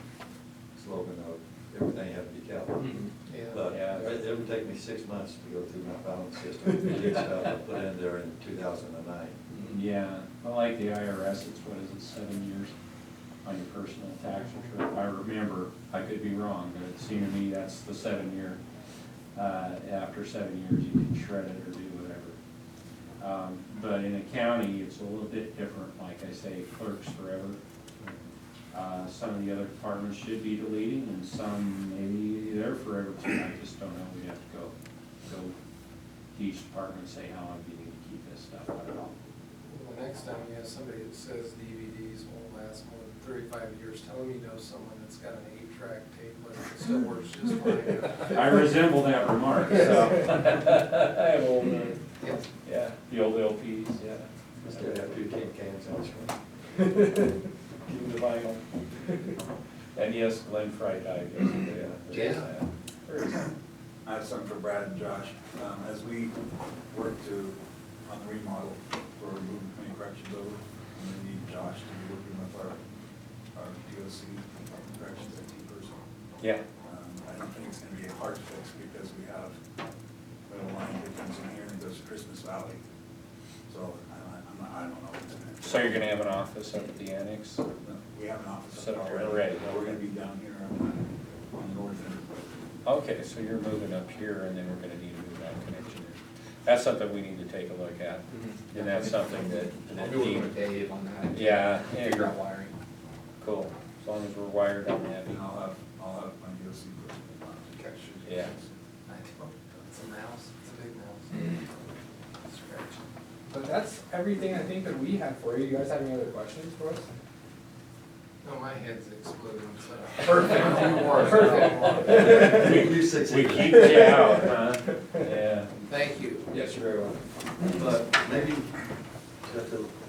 slogan of everything had to be Mhm. counted. Yeah. But it it would take me six months to go through my balance system, the big stuff I put in there in two thousand and nine. Yeah, I like the IRS, it's what is it, seven years on your personal tax return? I remember, I could be wrong, but it seemed to me that's the seven year. Uh, after seven years, you can shred it or do whatever. Um, but in a county, it's a little bit different, like I say, clerks forever. Uh, some of the other departments should be deleting and some maybe they're forever too, I just don't know, we have to go, go to each department and say, how long do you need to keep this stuff, I don't know. Well, The next time you have somebody that says DVDs won't last more than thirty-five years, tell them you know someone that's got an eight-track tape player that still works just fine. I resemble that remark, so. I have old, Yeah. yeah, the old LPs, yeah. Instead of have two tin cans on each one. Give the vinyl. And yes, Glenn Fry died yesterday. yeah, there is Yeah. that. There is that. I have some for Brad and Josh. Um, as we work to, on the remodel, we're moving many corrections over, and we need Josh to be working with our, our DOC, our corrections IT person. Yeah. Um, I don't think it's gonna be a hard fix because we have, we have a line that comes in here and goes to Christmas Valley. So I, I'm not, I don't know what's gonna. So you're gonna have an office up at the annex? We have an office Set up up already. already. We're gonna be down here on, on North End. Okay, so you're moving up here and then we're gonna need to move that connection in. That's something we need to take a look at. Mm-hmm. And that's something that, I'll that be working Dean, with Dave on that. Yeah, yeah. Figure out wiring. cool, as long as we're wired on that. And I'll have, I'll have my E DOC person on the catch. Yeah. I don't- It's a mouse, it's a big mouse. Scratch. But that's everything I think that we have for you. You guys have any other questions for us? No, my head's exploding, so. Perfect. You are. Perfect. We can do six. We keep you out, huh? Yeah. Thank you. Yes, you're very welcome. But maybe just to-